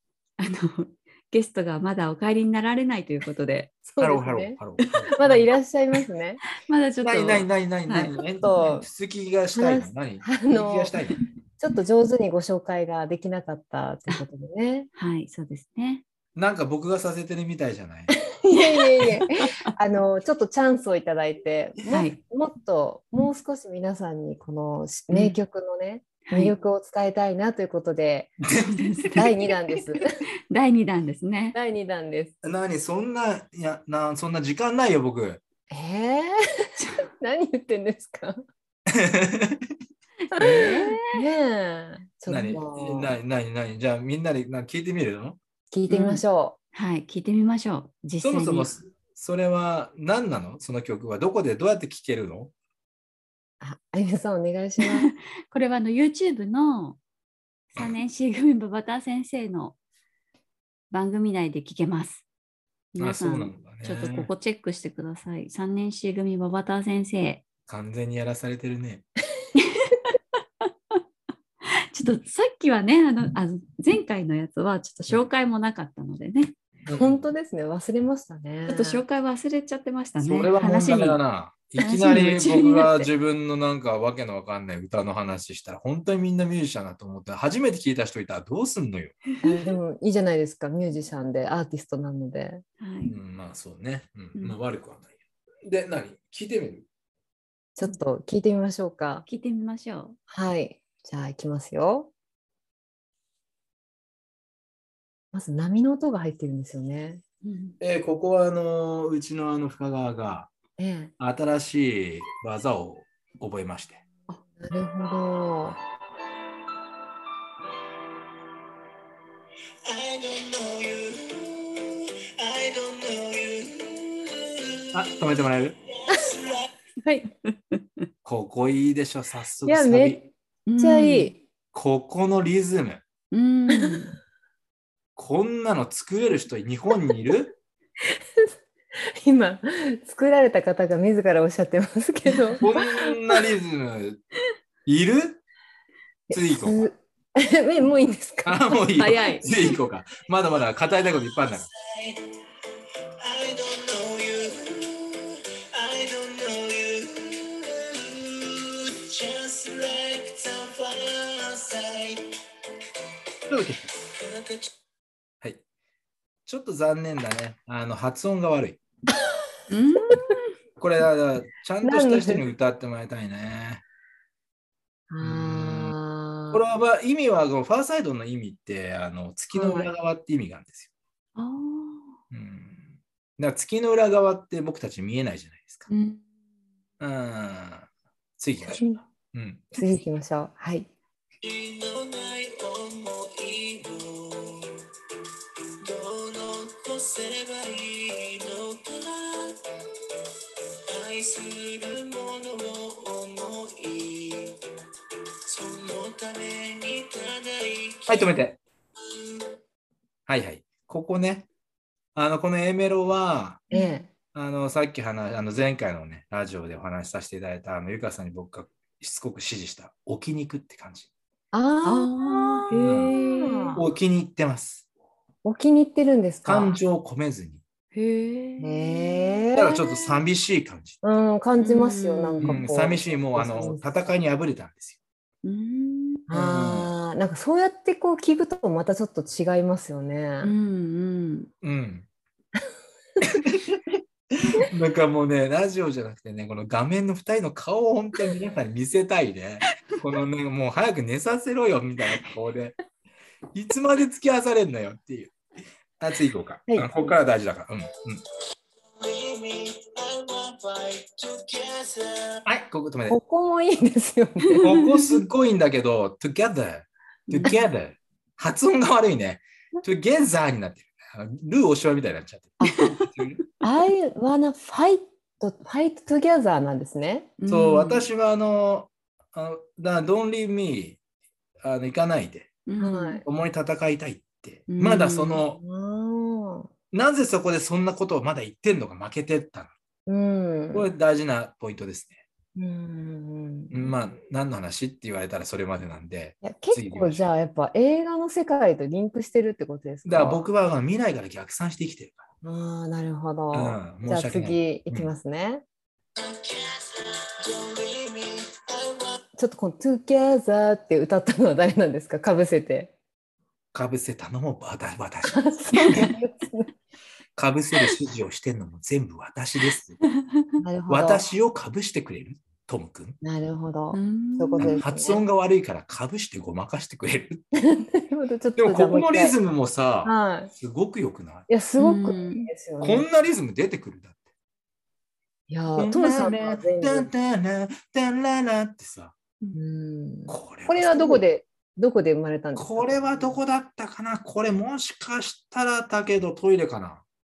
あの、 ゲストがまだお帰りになられないということで、そうハでローすハローね。ハ ロー。まだいらっしゃいます ね。まだちょっと、ないないないないない。はいえっそうと、続きがしたいの。何あ続きのがしたいのちょっと上手にご紹介ができなかったということでね。はい、そうですね。なんか僕がさせてるみたいじゃない。 いやいやいや。 あのちょっとチャンスをいただいて、もはいもっともう少し皆さんにこのしうん名曲のね、はい魅力を伝えたいなということ で、そうですね第2弾です。第2弾ですね。 第2弾です。何そんな、いや、なそんな時間ないよ、僕。えー、 何言ってんですか。ねえ。ちょっ何と何何何じゃあみんなでなんか聞いてみるの聞いてみましょはい、聞いてみましょう。実そ際もに。そもそれは何なのその曲はどこでどうやって聴けるのう。あ、あゆみさんお願いします。これはあの YouTube の3年 C 組ババタ先生の番組内で聞けます。皆あ、さ、そうんなんだね。ちょっとここチェックしてください。3年 C 組ババタ先生。完全にやらされてるね。ちょっとさっきはね、あのあの前回のやつはちょっと紹介もなかったのでね、本当ですね、忘れましたね。ちょっと紹介忘れちゃってましたね。それは問話題にだな。い話にきなり夢中に僕なっがて自分のなんかわけのわかんない歌の話したら本当にみんなミュージシャンだと思って初めて聞いた人いたらどうすんのよ。あでもいいじゃないですか、ミュージシャンでアーティストなので。はうい、ん、まあそうね。ううんん、まあ悪くはないよ。で、何聞いてみるちょっと聞いてみましょうか。聞いてみましょはい、じゃあ行きますよ。まず波の音が入ってるんですよね。う。うんえーここはあのーうちのあの深川がえ新しい技を覚えまして。え、なるほど。 I don't know you. I don't know you. あ、止めてもらえるはい、ここいいでしょ、早速いやサビめっめめっちゃい。い。ここのリズム。うん、こんなの作れる人日本にいる今、作られた方が自らおっしゃってますけ ど。こんなリズムいる次行こうす えもういいんですかか。あ、もういいよ。早い次行こうか。まだまだ語りたいこといっぱいあるんだか I don't know you. I don't know you. Just like the fireside. ら。ちょっと聞いてちょっと残念だね。あの、発音が悪い。うん、これ、だからちゃんとした人に歌ってもらいたいね。あこれは意味は、このファーサイドの意味って、あの月の裏側って意味があるんですあーよ。うん。だから月の裏側って僕たち見えないじゃないですか。うんうん。次行きましょう。ー。うん。次行きましょう。はい。のない想いをどう残せばいいのか愛するものを思いそのためにただはい、生き止めて。はいはい。ここね。あの、この A メロは、ええ。あの、さっき話、あの、前回のね、ラジオでお話しさせていただいた、あの、ゆかさんに僕がしつこく指示した、置きに行くって感じ。あああ、へーーお置きに行ってます。お気に入ってるんですか感。情を込めずに。へえ。へえだからちょっと寂しい感じ。うん、感じますよ、うんなんかうこう。ん、寂しい、もう、あその、うそう戦いに敗れたんですうん、ああ、なんかそうやってこう聞くと、またちょっと違いますよねうん、う。ん、よ。うん。 なんかもうね、ラジオじゃなくてね、この画面の2人の顔を本当に皆さんに見せたいね。このね、もう早く寝させろよみたいな顔で。いつまで付き合わされんのよっていう。あ、次行こうか。はいうんここから大事だから。うん。うん、 Leave me, I want fight together はい、ここ止めて。こここもいいですよね。 こすっごいんだけど、together, together。発音が悪いね。together になってる。あのルーおしわみたいになっちゃってる。 I wanna fight, fight together なんですね。んそう、、私はあの、あのだ Don't leave me あの行かないで、うんはい共に戦いたいって、うんまだそあの、ーなぜそこでそんなことをまだ言ってんのか負けてったうんの。これ大事なポイントですね。うんまあ、何の話って言われたらそれまでなんで、いや結構じゃあやっぱ映画の世界とリンクしてるってことですかだから僕はまあ未来から逆算して生きてるかああなるほど、ら。うん、じゃ申あし訳ない。次いきますね、ちょっとこの「Together」って歌ったのは誰なんですかかぶせてかぶせたのも 私私。そう なんですねかぶせる指示をしてるのも全部私 です。なるほど私をかぶしてくれるトム君。なるほど、んそういうことですね発音が悪いからかぶしてごまかしてくれる。なるほどちょっでもとじゃこあもこうの一リ回ズムもさ、はいすごく良くないいやすごくいいですよね、こんなリズム出てくるだって。いやこんーなトムさんのは全タ部ンタラタララってさ、うんこれこれはどこでどこで生まれたんですかこれはどこだったかなこれもしかしたらだけどトイレかな